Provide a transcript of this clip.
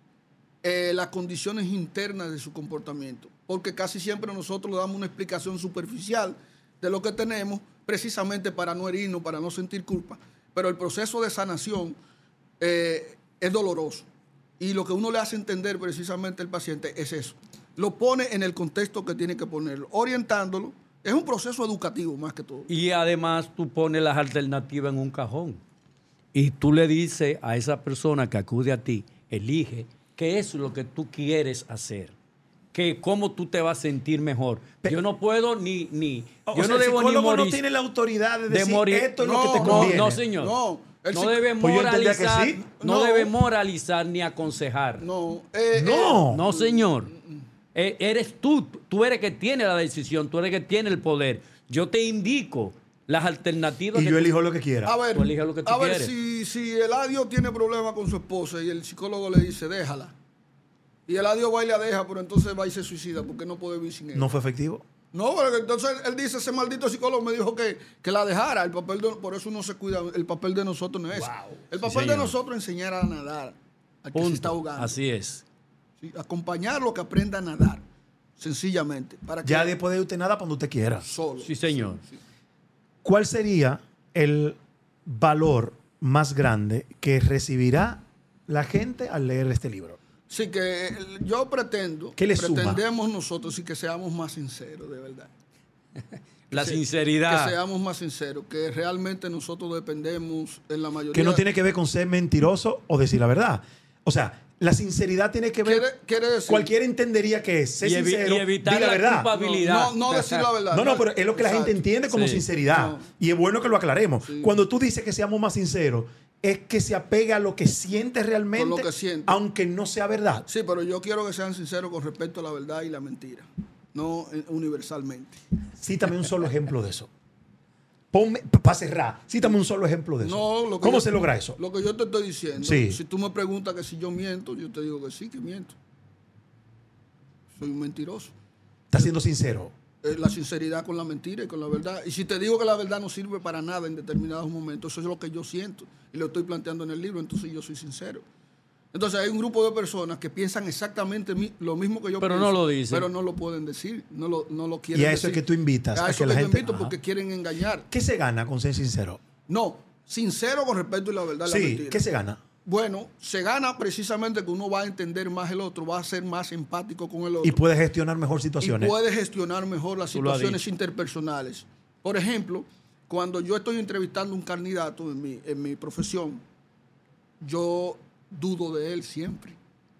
eh, las condiciones internas de su comportamiento. Porque casi siempre nosotros le damos una explicación superficial de lo que tenemos precisamente para no herirnos, para no sentir culpa. Pero el proceso de sanación eh, es doloroso. Y lo que uno le hace entender precisamente al paciente es eso. Lo pone en el contexto que tiene que ponerlo, orientándolo. Es un proceso educativo más que todo. Y además tú pones las alternativas en un cajón. Y tú le dices a esa persona que acude a ti, elige qué es lo que tú quieres hacer, que cómo tú te vas a sentir mejor. yo no puedo ni ni O yo sea, el no debo ni psicólogo no morir. tiene la autoridad de de decir morir. esto es lo que te No, conviene. No, señor. No, el no psic- debe Pues yo entendía que moralizar, sí. no. No. debe moralizar ni aconsejar. No, No, eh, eh, No. señor. E- eres tú, tú eres que tiene la decisión, tú eres que tiene el poder. Yo te indico las alternativas Y que yo tú elijo lo que quiera. a ver, Tú eliges lo que tú a ver quieres. si, si Eladio tiene problemas con su esposa y el psicólogo le dice, déjala. Y Eladio va y la deja, pero entonces va y se suicida porque no puede vivir sin él. No fue efectivo. No, porque entonces él dice, ese maldito psicólogo me dijo que, que la dejara. El papel de- por eso no se cuida. El papel de nosotros no es. ese. Wow. El Sí, papel señor. de nosotros es enseñar a nadar al que se Punto. está ahogando. Así es. Sí, Acompañarlo a que aprenda a nadar, sencillamente. Para que Ya después de usted nada cuando usted quiera. solo. Sí, señor. Sí, sí. ¿Cuál sería el valor más grande que recibirá la gente al leer este libro? Sí, que el- yo pretendo, ¿Qué le suma? pretendemos nosotros y que seamos más sinceros, de verdad. La se- sinceridad. Que seamos más sinceros, que realmente nosotros dependemos en la mayoría. Que no tiene que ver con ser mentiroso o decir la verdad. O sea, la sinceridad tiene que ver. Quiere, quiere decir. Cualquiera entendería que es. Sé Y evi- sincero. y evitar di la, la verdad. culpa- No, no decir la verdad. No, no, pero es lo que la gente Exacto. entiende como Sí. sinceridad. No. Y es bueno que lo aclaremos. Sí. Cuando tú dices que seamos más sinceros, es que se apega a lo que sientes realmente, que sientes. aunque no sea verdad. Sí, pero yo quiero que sean sinceros con respecto a la verdad y la mentira. No eh, universalmente. Cítame un solo ejemplo de eso. Ponme, para cerrar, cítame un solo ejemplo de eso. No, lo que ¿Cómo yo- se logra eso? Lo que yo te estoy diciendo. Sí. Si tú me preguntas que si yo miento, yo te digo que sí, que miento. Soy un mentiroso. Está siendo sincero. Eh, la sinceridad con la mentira y con la verdad. Y si te digo que la verdad no sirve para nada en determinados momentos, eso es lo que yo siento y lo estoy planteando en el libro, entonces yo soy sincero. Entonces hay un grupo de personas que piensan exactamente mi- lo mismo que yo Pero no pienso, lo dicen. Pero no lo pueden decir, no lo, no lo quieren Y a eso es decir. que tú invitas. A A eso que que la yo gente. invito Ajá. porque quieren engañar. ¿Qué se gana con ser sincero? No, sincero con respecto a la verdad y la Sí, mentira. ¿qué se gana? Bueno, se gana precisamente que uno va a entender más el otro, va a ser más empático con el otro Y puedes gestionar mejor y situaciones. puede gestionar mejor las Tú lo has situaciones dicho. interpersonales. Por ejemplo, cuando yo estoy entrevistando a un candidato en mi, en mi profesión, yo dudo de él siempre,